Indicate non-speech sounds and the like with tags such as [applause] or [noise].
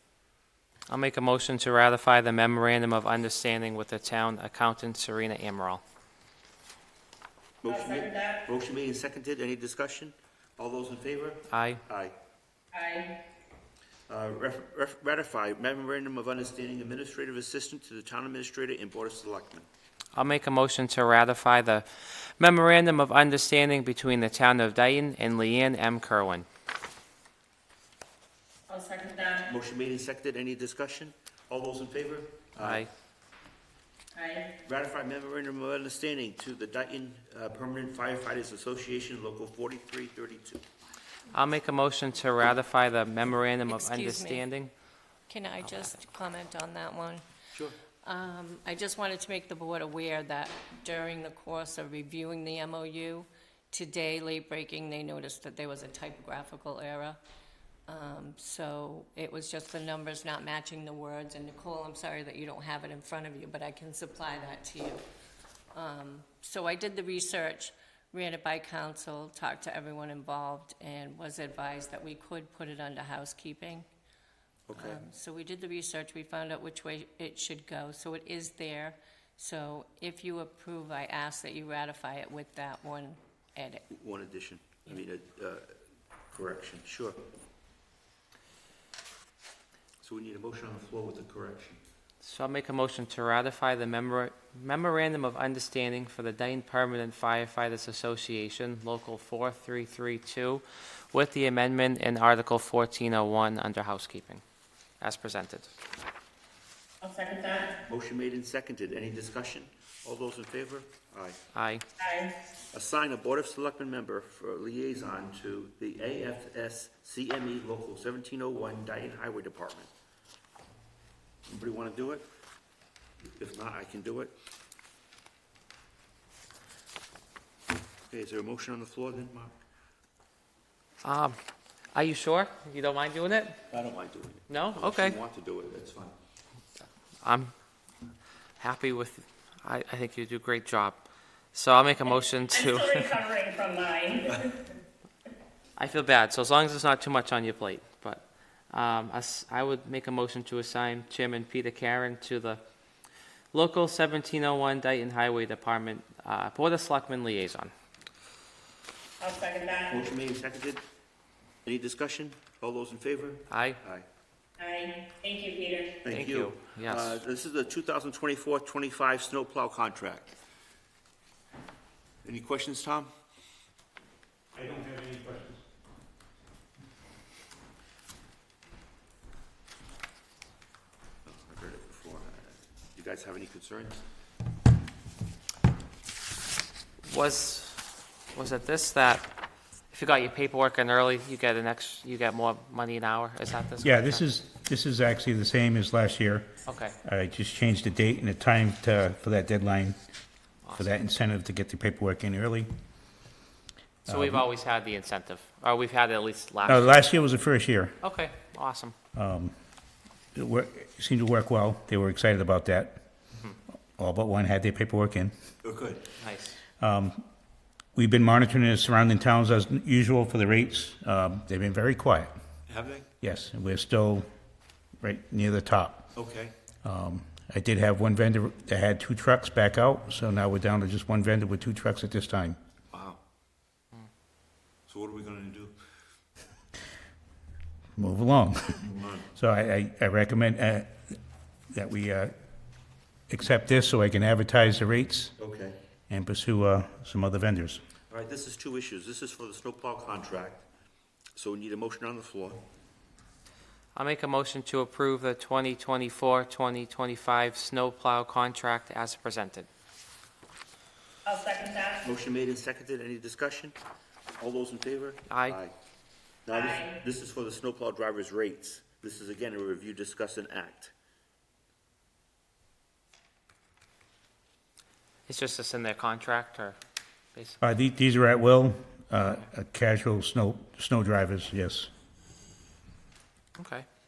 I'll make a motion to ratify the memorandum of understanding with the town accountant Serena Amaral. Motion second made- that. Motion made and seconded. Any discussion? All those in favor? Aye. Aye. Aye. Uh, ref- ref- Ratify memorandum of understanding administrative assistant to the town administrator and board of selectmen. I'll make a motion to ratify the memorandum of understanding between the town of Dayton and Leanne M. Kerwin. I'll second that. Motion made and seconded. Any discussion? All those in favor? Aye. Ratify memorandum of understanding to the Dayton uh, Permanent Firefighters Association, Local 4332. I'll make a motion to ratify the memorandum of Excuse me. understanding. Can I just comment on that one? Sure. Um, I just wanted to make the board aware that during the course of reviewing the MOU, today, late breaking, they noticed that there was a typographical error. Um, So it was just the numbers not matching the words. And Nicole, I'm sorry that you don't have it in front of you, but I can supply that to you. Um, So I did the research, ran it by council, talked to everyone involved, and was advised that we could put it under housekeeping. Okay. Um, So we did the research, we found out which way it should go, so it is there. So if you approve, I ask that you ratify it with that one edit. One addition, I mean, a uh, correction, sure. So we need a motion on the floor with the correction. So I'll make a motion to ratify the memora- memorandum of understanding for the Dayton Permanent Firefighters Association, Local 4332, with the amendment in Article 1401 under housekeeping, as presented. I'll second that. Motion made and seconded, any discussion? All those in favor? Aye. Aye. Aye. Assign a Board of Selectmen member for liaison to the AFS CME E Local 1701 Dayton Highway Department. Anybody want to do it? If not, I can do it. Okay, is there a motion on the floor then, Mark? Um, Are you sure? You don't mind doing it? I don't mind doing it. No? Unless Oh, Okay. you want to do it, that's fine. I'm happy with, I, I think you do a great job. So I'll make a motion I'm to, still recovering [laughs] from mine. I feel bad, so as long as it's not too much on your plate, but, um, us- I would make a motion to assign Chairman Peter Karen to the local seventeen oh one Dayton Highway Department, uh, Board of Selectmen Liaison. I'll second that. Motion made and seconded. Any discussion? All those in favor? Aye? Aye. Aye. Thank you, Peter. Thank you. Yes. Uh, This is the 2024-25 snowplow contract. Any questions, Tom? I don't have any questions. I've heard it before. You guys have any concerns? Was, was it this that, if you got your paperwork in early, you get an ex, you get more money an hour? Is that this? Yeah, this is, this is actually the same as last year. Okay, I just changed the date and the time to, for that deadline, for that incentive to get the paperwork in early. so we've always had the incentive, or we've had it at least last. um, No, last year was the first year. Okay, awesome. It wor- it seemed to work well. They were excited about that. All but one had their paperwork in. Oh, good. Nice. We've been monitoring the surrounding towns as usual for the rates. Um, They've been very quiet. Have they? Yes, and we're still right near the top. Okay. Um, I did have one vendor that had two trucks back out, so now we're down to just one vendor with two trucks at this time. Wow. Hmm. So what are we going to do? Move along. [laughs] So I, I- I recommend uh, that we uh, accept this so I can advertise the rates Okay. and pursue uh, some other vendors. All right, this is two issues. This is for the snowplow contract, so we need a motion on the floor. I'll make a motion to approve the 2024-2025 snowplow contract as presented. I'll second that. Motion made and seconded. Any discussion? All those in favor? Aye. Now, Aye. this, this is for the snowplow driver's rates. This is again a review, discuss, and act. It's just this in their contract, or basically, Uh, the- These are at will, uh, uh, casual snow, snow drivers, yes. okay.